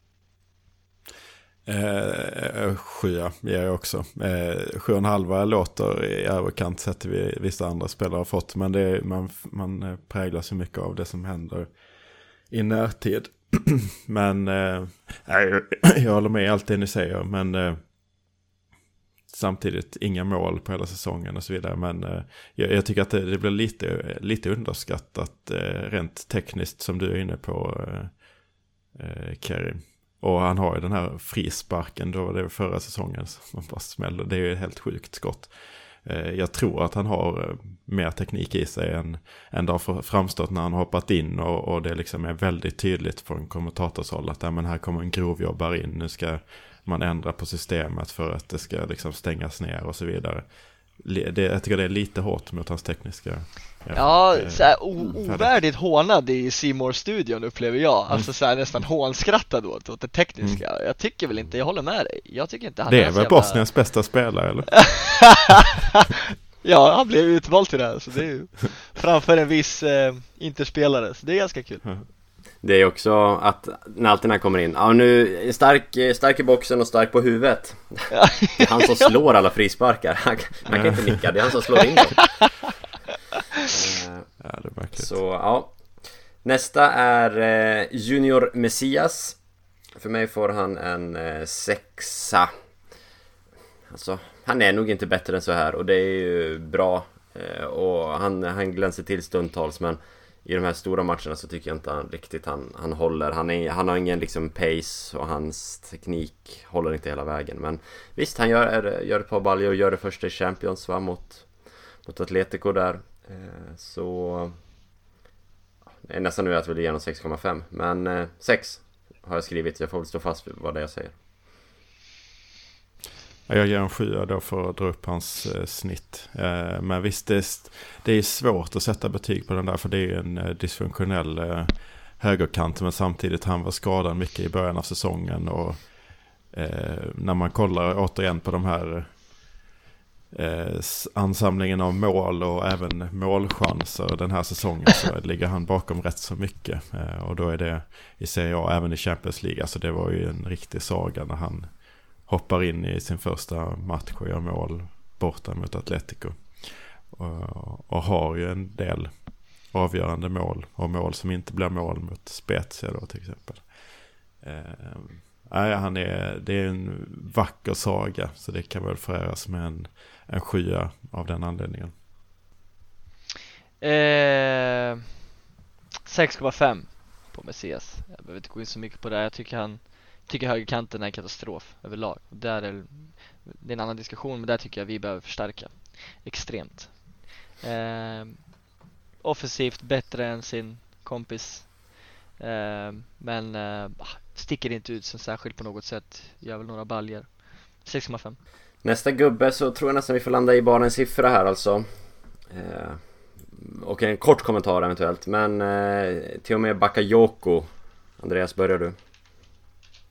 Eh, eh sjua ger jag också. Eh, sju och en halva låter i överkant sett till vissa andra spelare har fått. Men det är, man, man eh, präglas ju mycket av det som händer i närtid. men eh, jag håller med i allt det ni säger. Men eh, samtidigt inga mål på hela säsongen och så vidare. Men eh, jag, jag, tycker att det, det, blir lite, lite underskattat eh, rent tekniskt som du är inne på, eh, eh och han har ju den här frisparken, då var det förra säsongen som bara smäller. Det är ju ett helt sjukt skott. Eh, jag tror att han har eh, mer teknik i sig än, än det har framstått när han har hoppat in och, och det liksom är väldigt tydligt från kommentatorshåll att ja, men här kommer en grovjobbare in, nu ska man ändra på systemet för att det ska liksom stängas ner och så vidare. Det, jag tycker det är lite hårt mot hans tekniska Ja, eh, så här, ovärdigt hånad i simor studion upplever jag. Mm. Alltså så här, nästan hånskrattad åt, åt det tekniska. Mm. Jag tycker väl inte, jag håller med dig. Jag tycker inte han Det är, är väl jävla... Bosniens bästa spelare eller? ja, han blev utvald till det här så det är ju framför en viss eh, interspelare, så det är ganska kul. Det är också att när han kommer in, ja nu stark, stark i boxen och stark på huvudet. Det är han som slår alla frisparkar. Han, man kan inte nicka, det är han som slår in dem. Ja, det är märkligt. Så, ja. Nästa är eh, Junior Messias. För mig får han en eh, sexa. Alltså, han är nog inte bättre än så här och det är ju bra. Eh, och han, han glänser till stundtals men i de här stora matcherna så tycker jag inte han riktigt han, han håller. Han, är, han har ingen liksom pace och hans teknik håller inte hela vägen. Men visst, han gör, gör ett par baljor och gör det första i Champions va, mot, mot Atletico där. Eh, så... Det är nästan nu att jag vill ge honom 6,5 men eh, 6 har jag skrivit jag får väl stå fast vid vad det jag säger. Jag ger en 7 då för att dra upp hans eh, snitt. Eh, men visst, det är, svårt att sätta betyg på den där för det är en eh, dysfunktionell eh, högerkant. Men samtidigt han var skadad mycket i början av säsongen. Och när man kollar återigen på de här ansamlingen av mål och även målchanser den här säsongen så ligger han bakom rätt så mycket. Och då är det i Serie A, även i Champions League, alltså det var ju en riktig saga när han hoppar in i sin första match och gör mål borta mot Atletico. Och, och har ju en del avgörande mål och mål som inte blir mål mot Spezia då till exempel. Eh, nej, han är, det är en vacker saga så det kan väl föräras med en en skya av den anledningen? Eh, 6,5 på Messias. Jag behöver inte gå in så mycket på det. Jag tycker han tycker högerkanten är en katastrof överlag. Och där är, det är en annan diskussion, men där tycker jag vi behöver förstärka extremt. Eh, offensivt bättre än sin kompis. Eh, men eh, ah, sticker inte ut som särskilt på något sätt. Gör väl några baljer. 6,5. Nästa gubbe så tror jag nästan vi får landa i bara en siffra här alltså eh, Och en kort kommentar eventuellt men eh, till och med Bakayoko Andreas, börjar du?